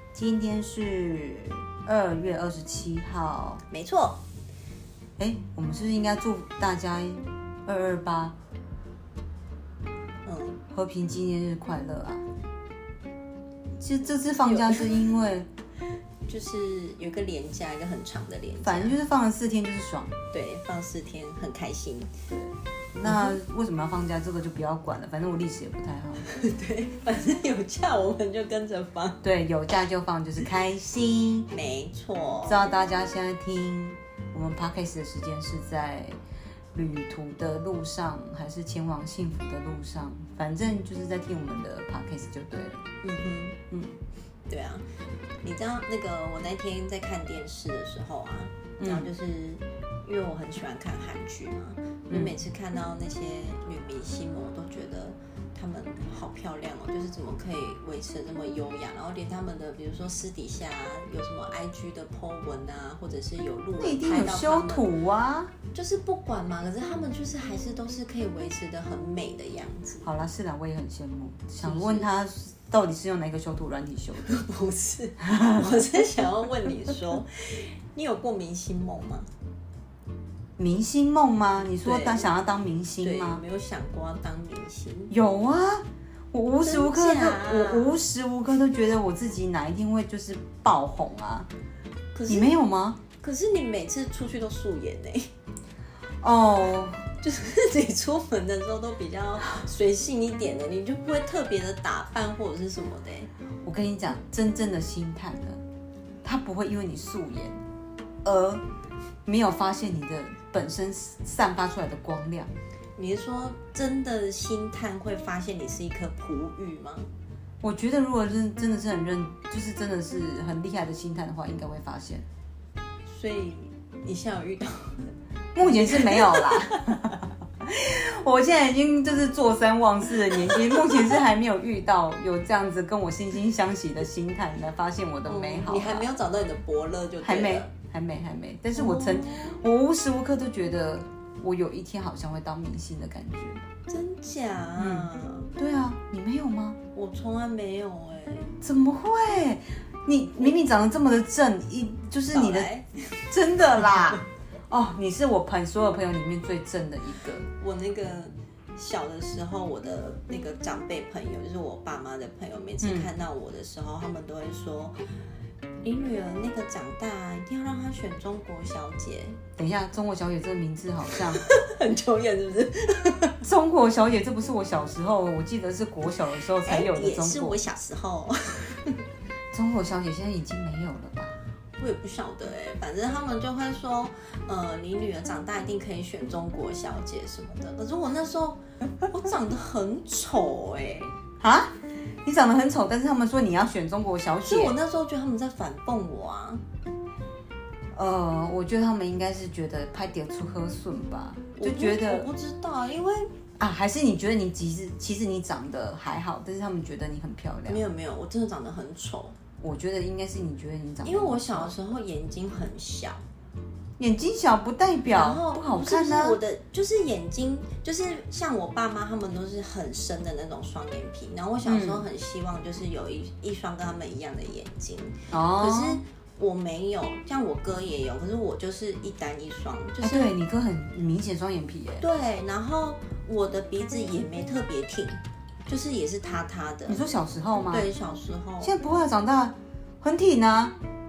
今天是二月二十七号。没错，哎，我们是不是应该祝大家二二八嗯，和平纪念日快乐啊？其实这次放假是因为，就是有一个连假，一个很长的连假，反正就是放了四天就是爽。对，放四天很开心，那为什么要放假？这个就不要管了，反正我历史也不太好。对，反正有假我们就跟着放，对，有假就放，就是开心。没错不知，道大家现在听我们 podcast 的时间是在旅途的路上，还是前往幸福的路上？反正就是在听我们的 podcast 就对了。嗯哼，嗯，对啊，你知道那个我那天在看电视的时候啊，嗯然后就是。因为我很喜欢看韩剧嘛，嗯我每次看到那些女明星们，我都觉得她们好漂亮哦，就是怎么可以维持得这么优雅，然后连她们的比如说私底下、啊、有什么 IG 的 po 文啊，或者是有路那一人定拍有到修她们，图啊！就是不管嘛，可是她们就是还是都是可以维持的很美的样子，好啦，是啦，我也很羡慕，想问他到底是用哪个修图软体修的？ 不是？我是想要问你说，你有过明星梦吗？明星梦吗？你说对当想要当明对，星有吗？没有想过要当明星？有啊，我无时无刻真都，假我无时无刻都觉得我自己哪一天会就是爆红啊！可你是没有吗？可是你每次出去都素颜呢、哦、 就是你出门的时候都比较随性一点的，你就不会特别的打扮或者是什么的欸、我跟你讲，真正的星探呢，他不会因为你素颜而没有发现你的本身散发出来的光亮。你是说真的星探会发现你是一颗璞玉吗？我觉得，如果是真的是很认，就是真的是很厉害的星探的话，应该会发现。所以你现在有遇到，目前是没有啦。我现在已经就是坐三望四的年纪，目前是还没有遇到有这样子跟我惺惺相惜的星探来发现我的美好啦、哦你还没有找到你的伯乐就对了啊啊哦还没，还没，还没。但是我曾，我无时无刻都觉得我有一天好像会当明星的感觉。真假？对啊，你没有吗？我从来没有哎、怎么会？你明明长得这么的正，一就是你的少来真的啦。哦，你是我朋所有朋友里面最正的一个。我那个小的时候，我的那个长辈朋友，就是我爸妈的朋友，每次看到我的时候，他们都会说：“你女儿那个长大一定要让她选中国小姐。 等一下，中国小姐这个名字好像”很久远是不是？中国小姐，这不是我小时候，我记得是国小的时候才有的哎也中是国我。小时候，中国小姐现在已经没有了吧？我也不晓得哎、反正他们就会说：“呃，你女儿长大一定可以选中国小姐什么的。”可是我那时候我长得很丑哎、啊？你长得很丑，但是他们说你要选中国小姐所以。我那时候觉得他们在反讽我啊。呃，我觉得他们应该是觉得拍点出喝顺吧，就我不觉我得不知道，因为啊，还是你觉得你其实其实你长得还好，但是他们觉得你很漂亮没。有没有，我真的长得很丑，我觉得应该是你觉得你长得，因为我小的时候眼睛很小，眼睛小不代然表后不好是看是啊我。的就是眼睛，就是像我爸妈他们都是很深的那种双眼皮，然后我小时嗯候很希望就是有一一双跟他们一样的眼睛，可是哦，我没有，像我哥也有，可是我就是一单一双，就哎，是、对你哥很明显双眼皮耶。对，然后我的鼻子也没特别挺，就是也是塌塌的你，说小时候吗？对，小时候，现在不会啊，长大很挺啊。